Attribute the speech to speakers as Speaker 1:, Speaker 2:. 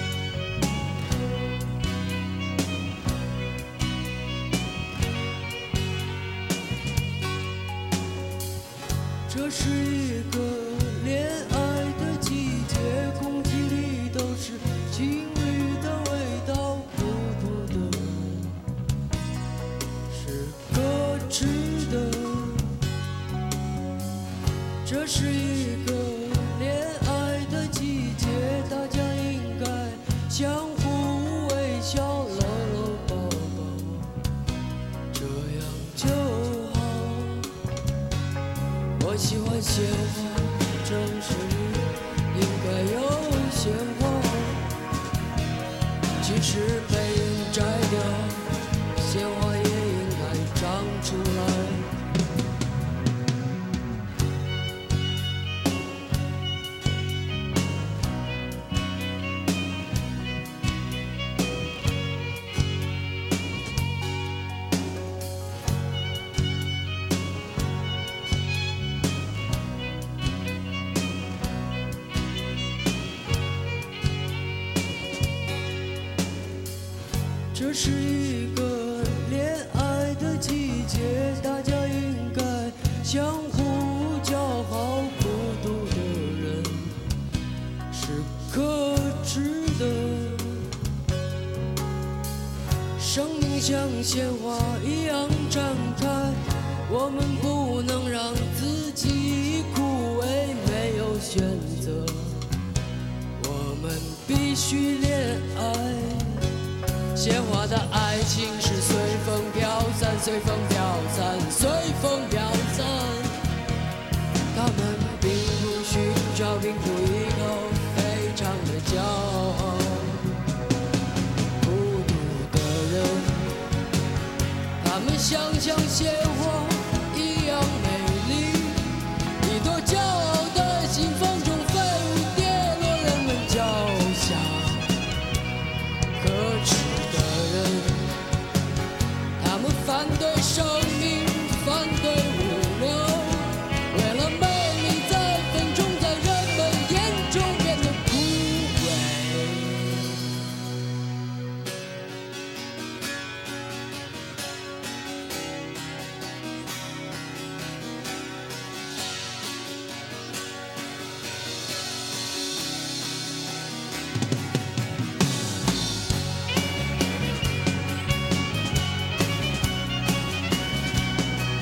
Speaker 1: 这是一个恋爱的季节，空气里都是情侣的味道，孤独的，是可耻的。这是一个恋爱的季节，大家应该相互微笑，搂搂抱抱，这样就好。我喜欢鲜花，城市里应该有鲜花。即使被人摘掉，鲜花也应该长出来。这是一个恋爱的季节，大家应该相互叫好。孤独的人是可耻的，生命像鲜花一样绽开，我们不能让自己枯萎，没有选择，我们必须恋爱。鲜花的爱情是随风飘散，随风飘散，随风飘散。他们并不寻找，并不依靠，非常的骄傲。孤独的人，他们想像鲜花一样美丽，一朵骄傲的心风中飞舞，跌落人们脚下。可耻的人，他们反对生命，反对无聊，为了美丽在分钟在人们眼中变得枯萎。